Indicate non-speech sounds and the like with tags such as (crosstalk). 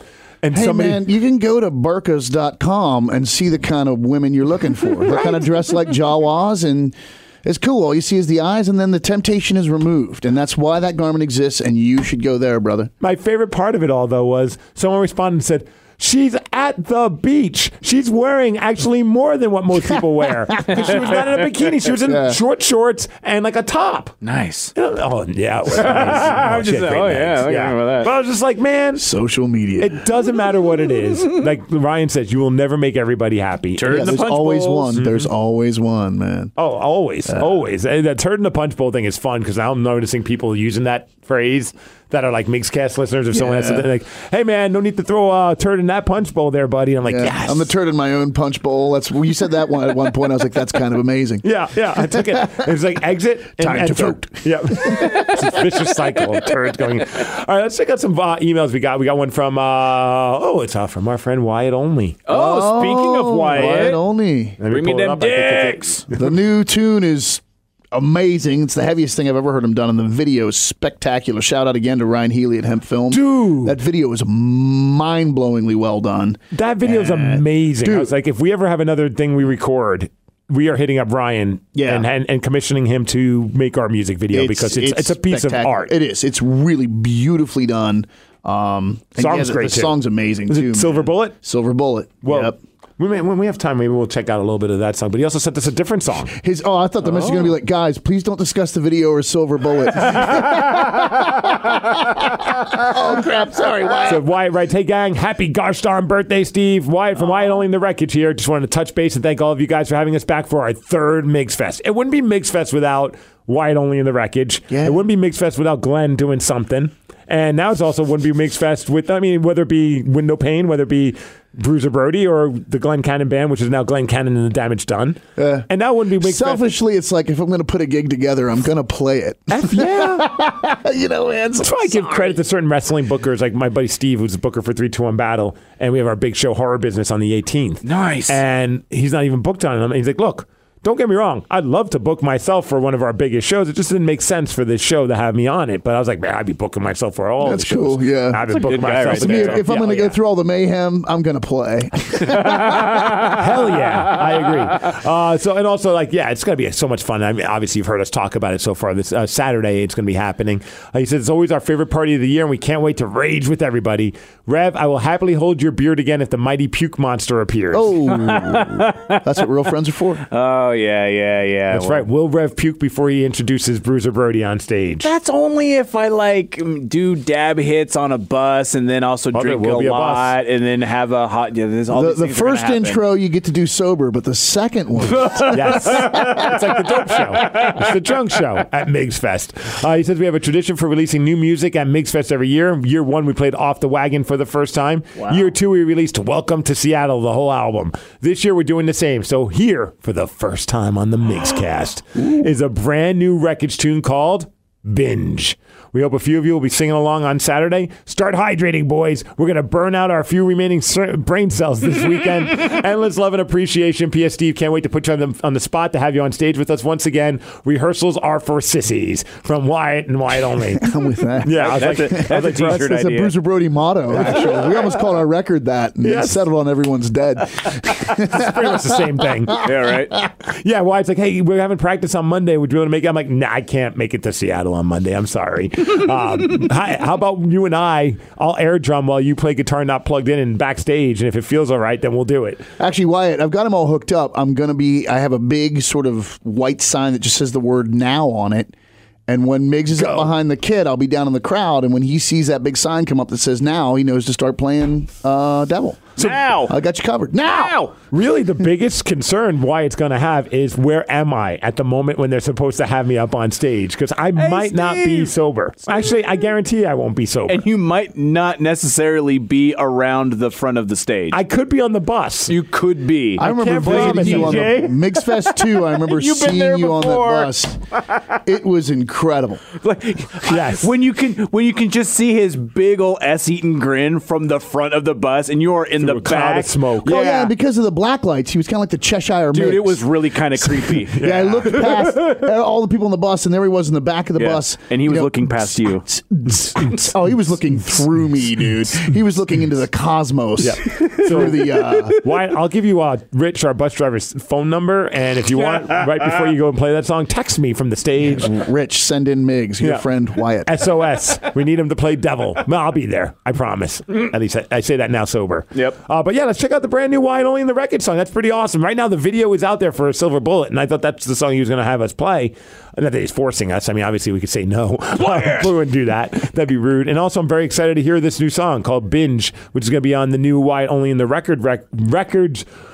And Hey somebody, man, you can go to burkas.com and see the kind of women you're looking (laughs) for. They're kind of dressed like Jawas and it's cool. All you see is the eyes and then the temptation is removed. And that's why that garment exists and you should go there, brother. My favorite part of it all, though, was someone responded and said, She's at the beach. She's wearing actually more than what most people wear. 'Cause she was not in a bikini. She was in Yeah. short shorts and like a top. (laughs) Nice. Oh, yeah. It was (laughs) amazing. I'm she just had great saying, oh, yeah, legs. I can remember that. But I was just like, man, Social media. it doesn't matter what it (laughs) is. Like Ryan says, you will never make everybody happy. Mm-hmm. Turn Yeah, the there's punch always bowls. one. There's always one, man. Oh, always, always. And that turd in the punch bowl thing is fun because now I'm noticing people using that phrase that are like Mixcast listeners. If someone has Yeah. something like, "Hey, man, no need to throw a turd in that punch bowl, there, buddy." I'm like, Yeah. "Yes, I'm the turd in my own punch bowl. That's when you said that one at one point. I was like, that's kind of amazing. (laughs) yeah, yeah." I took it. It was like exit. And (laughs) Time to enter. vote. (laughs) Yeah, (laughs) it's a vicious cycle of turds going. All right, let's check out some uh, emails we got. We got one from uh, oh, it's uh, from our friend Wyatt Only. Oh, speaking of Oh, Wyatt, only. Let me bring me pull it them up. I think it's (laughs) dicks. The new tune is amazing. It's the heaviest thing I've ever heard him done, and the video is spectacular. Shout out again to Ryan Healy at Hemp Film. Dude. That video is mind blowingly well done. a- That video is amazing. I dude. was like, if we ever have another thing we record. We are hitting up Ryan Yeah. and, and, and commissioning him to make our music video because it's, it's, a piece of spectacular. art. It is. It's really beautifully done. Um, and Song's yeah, the, great, The too. song's amazing Is it too. man. Silver Bullet? Silver Bullet. Well, yep. we may, when we have time, maybe we'll check out a little bit of that song. But he also sent us a different song. His oh, I thought the message was gonna be like, guys, please don't discuss the video (laughs) or Silver Bullet. oh crap! Sorry. Wow. So Wyatt writes, "Hey gang, happy gosh darn birthday, Steve! Wyatt from Wyatt Only in the Wreckage here. Just wanted to touch base and thank all of you guys for having us back for our third Migs Fest. It wouldn't be Migs Fest without Wyatt Only in the Wreckage. Yeah. It wouldn't be Migs Fest without Glenn doing something. And now it's also One View Mix Fest with, I mean, whether it be Window Pane, whether it be Bruiser Brody or the Glenn Cannon Band, which is now Glenn Cannon and the Damage Done. and that wouldn't be Mix Fest. Selfishly, it's like if I'm going to put a gig together, I'm going to play it. yeah. you know, man. That's why I give credit to certain wrestling bookers, like my buddy Steve, who's a booker for 321 Battle, and we have our big show horror business on the 18th. Nice. And he's not even booked on them. And he's like, look, don't get me wrong. I'd love to book myself for one of our biggest shows. It just didn't make sense for this show to have me on it. But I was like, man, I'd be booking myself for all (laughs) That's the shows. cool, yeah. I've That's a been booking good guy myself. right for there. that. If I'm going to go through all the mayhem, I'm going to play. Hell yeah, I agree. Uh, so and also like yeah, it's gonna be so much fun. I mean, obviously you've heard us talk about it so far. This uh, Saturday it's gonna be happening. Uh, he said it's always our favorite party of the year, and we can't wait to rage with everybody. Rev, I will happily hold your beard again if the mighty puke monster appears. Oh, that's what real friends are for. Oh yeah, yeah, yeah. That's Well, right. Will Rev puke before he introduces Bruiser Brody on stage? That's only if I like um, do dab hits on a bus, and then also there drink a will be a bus. lot, and then have a hot. Yeah, there's all The, these the things are gonna first happen. intro you get to do sober, but the second (laughs) one, Yes. it's like the dope show. It's the drunk show at Migs Fest. Uh, he says we have a tradition for releasing new music at Migs Fest every year. Year one, we played Off the Wagon for the first time. Year two, we released Welcome to Seattle, the whole album. This year, we're doing the same. So, here, for the first time on the Migscast, is a brand new wreckage tune called Binge. We hope a few of you will be singing along on Saturday. Start hydrating, boys. We're going to burn out our few remaining cer- brain cells this weekend. Endless love and appreciation. P.S. Steve, can't wait to put you on the, on the spot to have you on stage with us once again. Rehearsals are for sissies from Wyatt and Wyatt only. (laughs) I'm with that. Yeah, I was That's like, a- I that's a was like, t-shirt That's, that's a idea. Bruiser Brody motto, (laughs) actually. We almost called our record that and Yes. settled on everyone's dead. it's (laughs) pretty much the same thing. (laughs) Yeah, right. Yeah, Wyatt's like, hey, we're having practice on Monday. Would you want to make it? I'm like, nah, I can't make it to Seattle on Monday. I'm sorry. (laughs) Um, hi, how about you and I? I'll air drum while you play guitar not plugged in and backstage. And if it feels all right, then we'll do it. Actually, Wyatt, I've got them all hooked up. I'm going to be, I have a big sort of white sign that just says the word now on it. And when Miggs is up behind the kid, I'll be down in the crowd. And when he sees that big sign come up that says now, he knows to start playing uh, Devil. So Now. I got you covered. Now. Ow! Really, the biggest (laughs) concern Wyatt's going to have is where am I at the moment when they're supposed to have me up on stage? Because I might not be Steve. sober. Actually, I guarantee I won't be sober. And you might not necessarily be around the front of the stage. I could be on the bus. you could be. I remember can't visiting promise you you, on the Jay. Miggs Fest 2. (laughs) I remember You've been seeing there you on that before. bus. It was incredible. Like, Yes. When you can when you can just see his big ol' S eaten grin from the front of the bus and you are in Through the a cloud back of smoke. Oh, yeah, and because of the black lights, he was kind of like the Cheshire Dude, Mix. it was really kind of creepy. (laughs) Yeah. I looked (laughs) past uh, all the people in the bus, and there he was in the back of the Yeah. bus. And he you was looking past you. oh, he was looking through me, dude. He was looking into the cosmos through the. (laughs) Uh, Wyatt, I'll give you uh, Rich, our bus driver's phone number. And if you (laughs) want, right before you go and play that song, text me from the stage. Rich, send in Migs, your Yeah. friend Wyatt. SOS. We need him to play devil. No, I'll be there. I promise. At least I, I say that now sober. Yep. Uh, but yeah, let's check out the brand new Wine Only in the Record song. That's pretty awesome. Right now, the video is out there for Silver Bullet, and I thought that's the song he was going to have us play. Not that he's forcing us. I mean, obviously, we could say no. (laughs) we wouldn't do that. That'd be rude. And also, I'm very excited to hear this new song called Binge, which is going to be on the new Wine Only in the Record rec- Records.